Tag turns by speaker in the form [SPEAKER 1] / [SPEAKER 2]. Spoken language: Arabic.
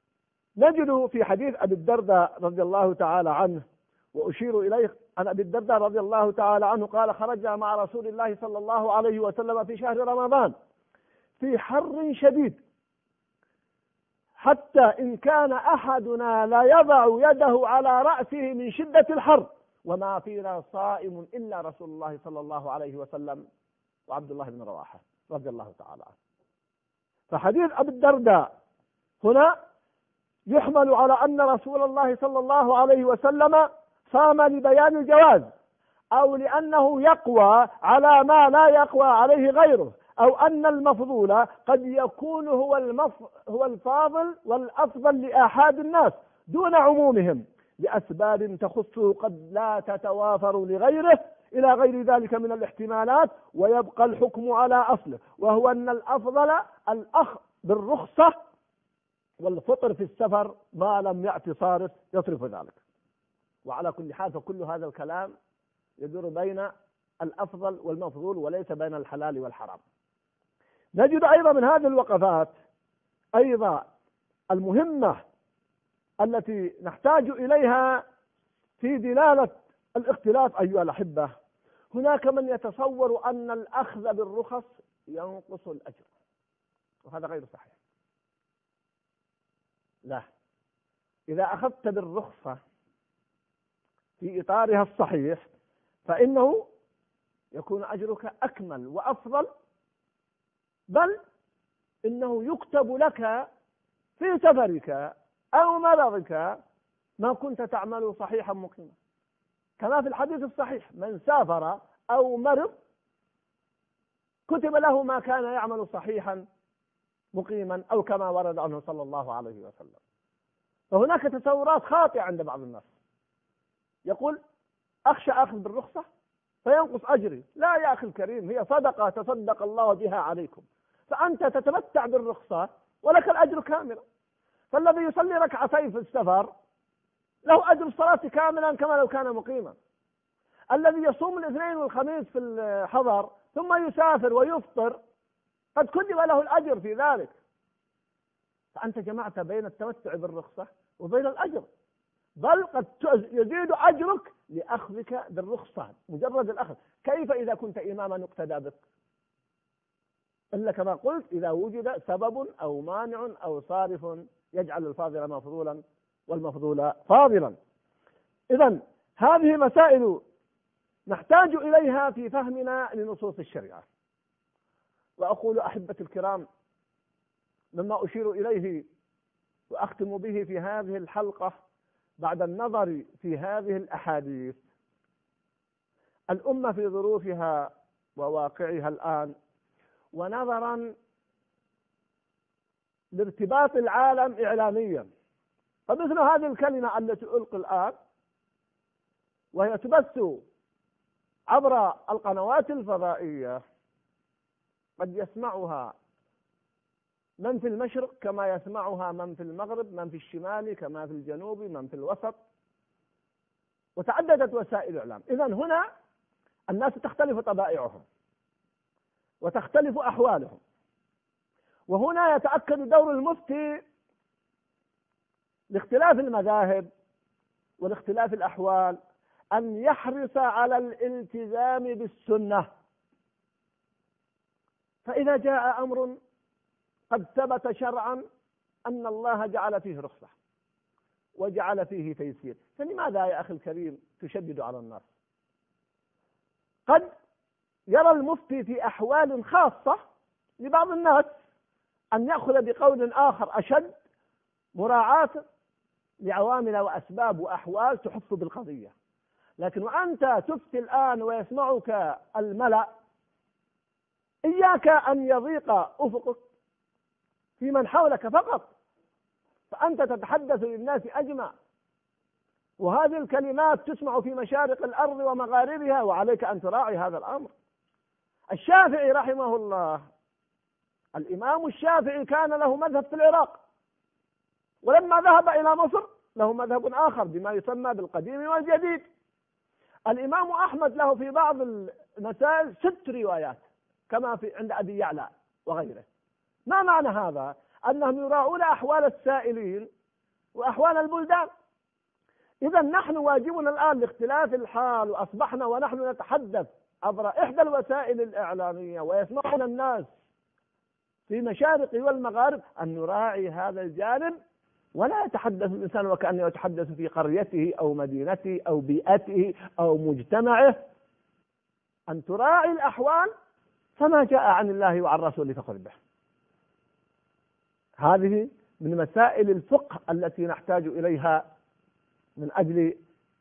[SPEAKER 1] نجد في حديث أبي الدرداء رضي الله تعالى عنه وأشير إليه عن أبي الدرداء رضي الله تعالى عنه قال خرجنا مع رسول الله صلى الله عليه وسلم في شهر رمضان في حر شديد. حتى إن كان أحدنا لا يضع يده على رأسه من شدة الحر. وما فينا صائم إلا رسول الله صلى الله عليه وسلم وعبد الله بن رواحة رضي الله تعالى عنه. فحديث أبي الدرداء هنا يحمل على أن رسول الله صلى الله عليه وسلم صام لبيان الجواز أو لأنه يقوى على ما لا يقوى عليه غيره. أو أن المفضول قد يكون هو المف... هو الفاضل والأفضل لآحاد الناس دون عمومهم لأسباب تخصه قد لا تتوافر لغيره إلى غير ذلك من الاحتمالات ويبقى الحكم على أصله وهو أن الأفضل الأخ بالرخصة والفطر في السفر ما لم يأتي صارف يصرف ذلك. وعلى كل حال فكل هذا الكلام يدور بين الأفضل والمفضول وليس بين الحلال والحرام. نجد أيضا من هذه الوقفات أيضا المهمة التي نحتاج إليها في دلالة الاختلاف أيها الأحبة. هناك من يتصور أن الأخذ بالرخص ينقص الأجر. وهذا غير صحيح. لا. إذا أخذت بالرخصة في إطارها الصحيح فإنه يكون أجرك أكمل وأفضل بل إنه يكتب لك في سفرك أو مرضك ما كنت تعمل صحيحا مقيما. كما في الحديث الصحيح من سافر أو مرض كتب له ما كان يعمل صحيحا مقيما أو كما ورد عنه صلى الله عليه وسلم. فهناك تصورات خاطئة عند بعض الناس. يقول أخشى أخذ بالرخصة؟ فينقص أجري. لا يا أخي الكريم هي صدقة تصدق الله بها عليكم. فأنت تتمتع بالرخصة ولك الأجر كاملا. فالذي يصلي ركعتين في السفر له أجر الصلاة كاملا كما لو كان مقيما. الذي يصوم الاثنين والخميس في الحضر ثم يسافر ويفطر قد كتب له الأجر في ذلك. فأنت جمعت بين التمتع بالرخصة وبين الأجر. بل قد يزيد أجرك لأخذك بالرخصة مجرد الأخذ. كيف إذا كنت إماما يقتدى بك؟ إلا كما قلت إذا وجد سبب أو مانع أو صارف يجعل الفاضل مفضولا والمفضول فاضلا. إذا هذه مسائل نحتاج إليها في فهمنا لنصوص الشريعة. وأقول أحبتي الكرام مما أشير إليه وأختم به في هذه الحلقة بعد النظر في هذه الأحاديث الأمة في ظروفها وواقعها الآن ونظرا لارتباط العالم إعلاميا. فمثل هذه الكلمة التي ألقي الآن وهي تبث عبر القنوات الفضائية قد يسمعها من في المشرق كما يسمعها من في المغرب من في الشمال كما في الجنوب من في الوسط. وتعددت وسائل الإعلام إذا هنا الناس تختلف طبائعهم وتختلف أحوالهم. وهنا يتأكد دور المفتي لاختلاف المذاهب ولاختلاف الأحوال أن يحرص على الالتزام بالسنة. فإذا جاء أمر قد ثبت شرعا أن الله جعل فيه رخصة وجعل فيه تيسير. فلماذا يا أخي الكريم تشدد على الناس؟ قد يرى المفتي في أحوال خاصة لبعض الناس أن يأخذ بقول آخر أشد مراعاة لعوامل وأسباب وأحوال تحف بالقضية. لكن وأنت تفتي الآن ويسمعك الملأ إياك أن يضيق أفقك في من حولك فقط. فأنت تتحدث للناس أجمع. وهذه الكلمات تسمع في مشارق الأرض ومغاربها وعليك أن تراعي هذا الأمر. الشافعي رحمه الله الإمام الشافعي كان له مذهب في العراق. ولما ذهب إلى مصر له مذهب آخر بما يسمى بالقديم والجديد. الإمام أحمد له في بعض المسائل ست روايات كما في عند أبي يعلى وغيره. ما معنى هذا؟ أنهم يراعون أحوال السائلين وأحوال البلدان. إذا نحن واجبنا الآن لاختلاف الحال وأصبحنا ونحن نتحدث عبر إحدى الوسائل الإعلامية ويسمعنا الناس في مشارق والمغارب أن نراعي هذا الجانب ولا يتحدث الإنسان وكأنه يتحدث في قريته أو مدينته أو بيئته أو مجتمعه. أن تراعي الأحوال فما جاء عن الله وعن رسوله فخذ به. هذه من مسائل الفقه التي نحتاج إليها من أجل